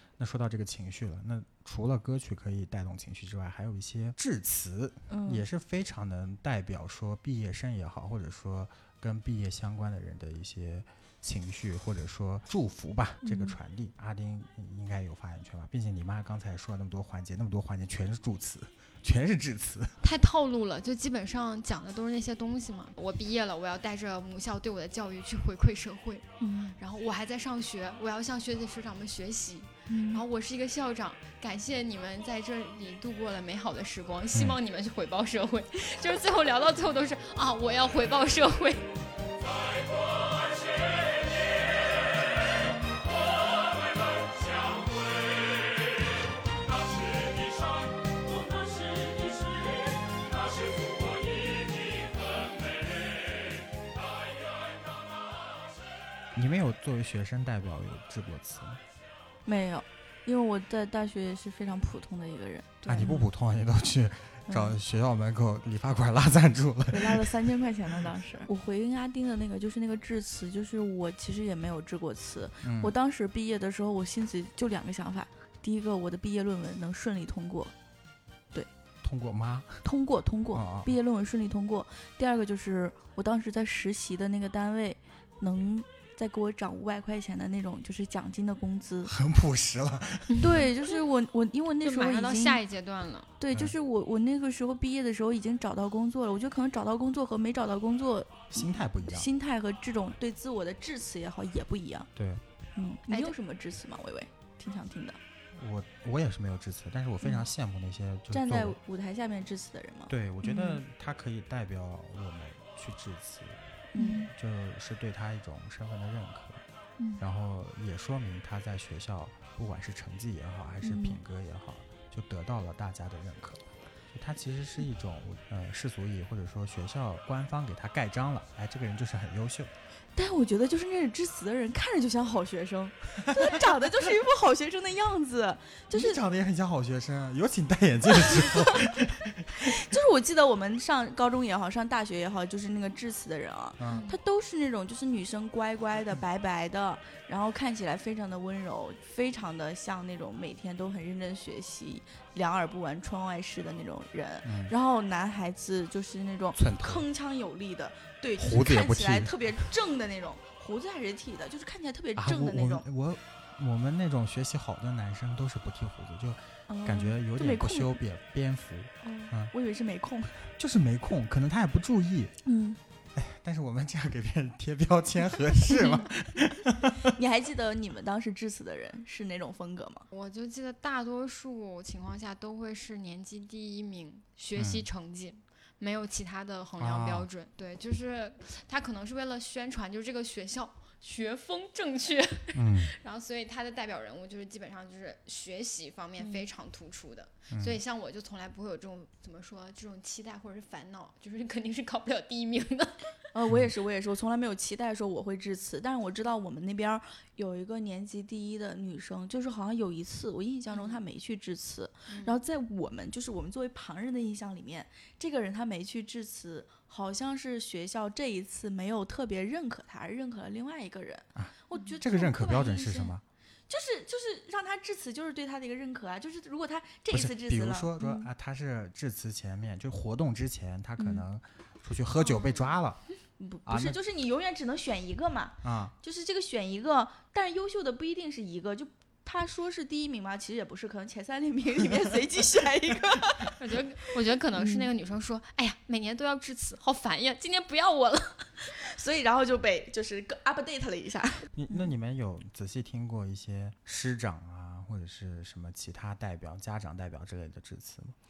那说到这个情绪了，那除了歌曲可以带动情绪之外，还有一些致辞嗯，也是非常能代表说毕业生也好，或者说跟毕业相关的人的一些情绪或者说祝福吧，这个嗯传递。阿丁你应该有发言权吧？毕竟你妈刚才说了那么多环节，那么多环节全是祝词，全是致辞。太套路了，就基本上讲的都是那些东西嘛。我毕业了，我要带着母校对我的教育去回馈社会，嗯然后我还在上学，我要向学姐学长们学习。嗯然后我是一个校长，感谢你们在这里度过了美好的时光，希望你们去回报社会。 就是最后聊到最后都是啊，我要回报社会。 你们有作为学生代表有致过词吗？没有，因为我在大学也是非常普通的一个人。啊，对你不普通，你都去找嗯学校门口理发馆拉赞助了。我拉了三千块钱呢，当时。我回应阿丁的那个，就是那个致辞，就是我其实也没有致过辞。嗯我当时毕业的时候，我心里就两个想法：第一个，我的毕业论文能顺利通过，通过妈通过，通过，啊啊。毕业论文顺利通过；第二个就是我当时在实习的那个单位，能再给我涨五百块钱的那种，就是奖金的工资 很朴实了。对，就是我我因为那就时候马上已到经下一阶段了，对，就嗯是我我那个时候毕业的时候已经找到工作了，我觉得可能找到工作和没找到工作心态不一样。心态和这种对自我的致辞也好，也不一样。对嗯，哎你有对什么致辞吗？薇薇，挺想听的。我，我也是没有致辞，但是我非常嗯羡慕那些就是站作在为舞台下面致辞的人吗？对，我觉得嗯他可以代表我们去致辞，嗯就是对他一种身份的认可，嗯然后也说明他在学校不管是成绩也好，还是嗯品格也好，就得到了大家的认可。它其实是一种呃世俗意义，或者说学校官方给他盖章了，哎，这个人就是很优秀。但我觉得就是那种致死的人，看着就像好学 生，就他长得就是一副好学生的样子。就是你长得也很像好学生啊，尤其你戴眼镜的时 候。就是我记得我们上高中也好，上大学也好，就是那个致死的人啊，嗯，她都是那种就是女生乖乖的、白白的，然后看起来非常的温柔，非常的像那种每天都很认真学习、两耳不闻窗外事的那种人。嗯然后男孩子就是那种寸头铿锵有力的，对，就是胡子也看不起来剃特别正的那种，胡子还是剃的，就是看起来特别啊，正我的那种，我我我们那种学习好的男生都是不剃胡子，就嗯啊感觉有就没点不空修边边幅，嗯嗯我以为是没空，就是没空，可能他也不注意。嗯，但是我们这样给别人贴标签合适 吗？ 你还记得你们当时致死的人是哪种风格吗？我就记得大多数情况下都会是年级第一名，学习嗯哦成绩。没有其他的衡量标准，对，就是他可能是为了宣传，就是这个学校学风正确， 嗯，然后所以他的代表人物就是基本上就是学习方面非常突出的，嗯所以像我就从来不会有这种怎么说这种期待或者是烦恼，就是肯定是考不了第一名的。呃，我也是，我也是，我从来没有期待说我会致辞，但是我知道我们那边儿有一个年级第一的女生，就是好像有一次，我印象中她嗯没去致辞，然后在我们就是我们作为旁人的印象里面，这个人她没去致辞，好像是学校这一次没有特别认可她，而认可了另外一个人。啊我觉 得这个种认可刻板标准印是什象么？？就是就是让她致辞，就是对她的一个认可啊，就是如果她这不一是，次致辞了，比如说说嗯啊，他是致辞前面就活动之前，他可嗯能出去喝酒被抓了不不啊是，那就是你永远只能选一个嘛。啊，就是这个选一个，但是优秀的不一定是一个，就他说是第一名嘛，其实也不是，可能前三列名 里面随机选一个。 我觉得，我觉得可能是那个女生说：“哎呀，每年都要致辞，好烦呀，今年不要我了。所以然后就被就是个 update 了一下。你那你们有仔细听过一些师长啊，或者是什么其他代表、家长代表之类的致辞吗？